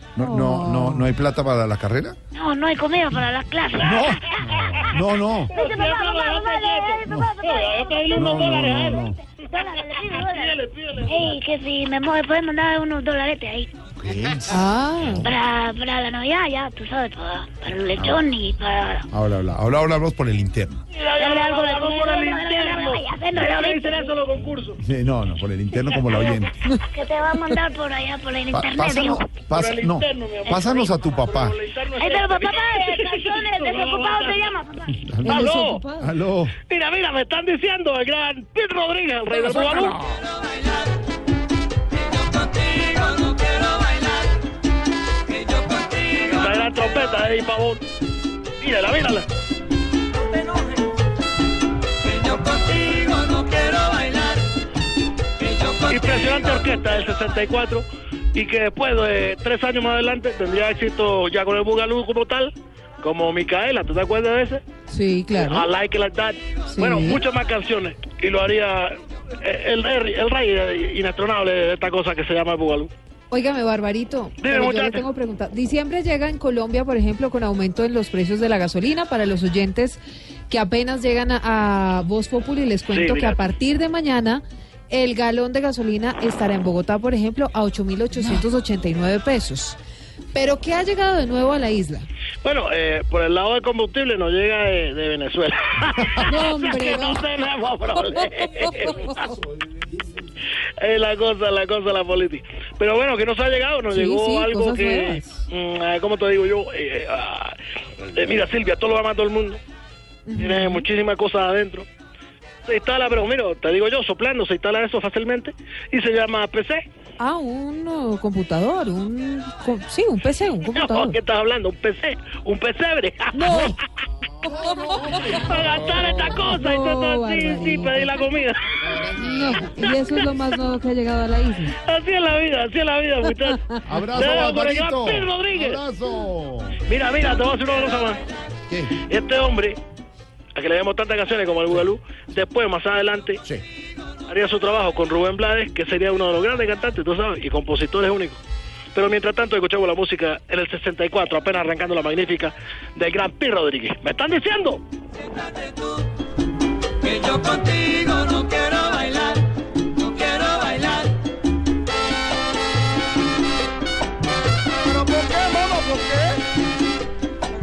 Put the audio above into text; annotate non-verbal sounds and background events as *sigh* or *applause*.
No, no, no, no hay plata para la carrera. No, no hay comida para las clases. *laughs* No, no. Vete, papá, papá, papá, vete, papá, papá. Yo te di No, unos no, dólares no, a él. no. Dólares, sí, *laughs* Pídele, dólares. pídele. Ey, que si me mo- pueden mandar unos dolaretes ahí. ¿Qué? Ah, Para, para la Navidad, ya, tú sabes, para, para el lechón y para... Ahora, habla- ahora hablamos por el interno. Mira, ya Dale lo algo de hablamos por el dinero, dale, dale, interno. dale, dale, dale, Ya dale. le dicen eso a los concursos. Sí, No, no, por el interno como la oyente. Que te va a mandar por allá, por el Pa- internet, pásanos, digo. pas- Por el no, interno, mi amor. pásanos a tu papá. Por el interno es Ahí está, esto. *laughs* papá, papá, de calzones desocupados te llama, papá. el Aló. desocupado. Aló. Mira, mira, me están diciendo el gran Pete Rodríguez, el rey del Bugalú. quiero bailar, que yo contigo no quiero bailar, que yo contigo La gran trompeta de Eddie Pavón. Mírala, mírala. no te enojes, que yo contigo no quiero bailar, que yo contigo Impresionante orquesta del 64 y que después de tres años más adelante tendría éxito ya con el Bugalú como tal, como Micaela, ¿tú te acuerdas de ese? Sí, I claro. like it like that. Bueno, muchas más canciones y lo haría eh, el, el, el rey inastronable de esta cosa que se llama el Bugalú. Óigame, Barbarito, pero yo le muchacha. tengo pregunta. Diciembre llega en Colombia, por ejemplo, con aumento en los precios de la gasolina para los oyentes que apenas llegan a, a Voz Populi. Les cuento que diga. a partir de mañana el galón de gasolina estará en Bogotá, por ejemplo, a 8.889 pesos. Pero ¿qué ha llegado de nuevo a la isla? Bueno, eh, por el lado del combustible nos llega de, de Venezuela. *laughs* No, O sea hombre, que no no. *laughs* tenemos problema. Es la cosa, la cosa, la política. Pero bueno, que nos ha llegado, nos Sí, llegó sí, algo cosas que, nuevas. mm, ah, ¿cómo te digo yo? Eh, ah, eh, mira, Silvia, todo lo ama todo el mundo. Tiene muchísimas cosas adentro. Se instala, pero mira, te digo yo, soplando, se instala eso fácilmente y se llama PC. Ah, un uh, computador, un... com- sí, un PC, un No, Oh, ¿Qué computador. estás hablando? Un PC, un pesebre. *laughs* No, para gastar esta cosa y No, todo así, sí, barbaridad. pedir la comida. *laughs* no, y eso es lo más nuevo que ha llegado a la isla. Así es la vida, así es la vida, muchachos. Abrazo, Dale, por el gran Barbarito. Pete Rodríguez. Abrazo. Mira, mira, te voy a decir una cosa más. ¿Qué? Este hombre, a que le demos tantas canciones como el Bugalú, después, más adelante, Sí. haría su trabajo con Rubén Blades, que sería uno de los grandes cantantes, tú sabes, y compositores únicos. Pero mientras tanto, escuchamos la música en el 64, apenas arrancando la magnífica del gran Pi Rodríguez. ¿Me están diciendo? Quédate tú, que yo contigo no quiero bailar, no quiero bailar. ¿Pero por qué, mamá? ¿Por qué?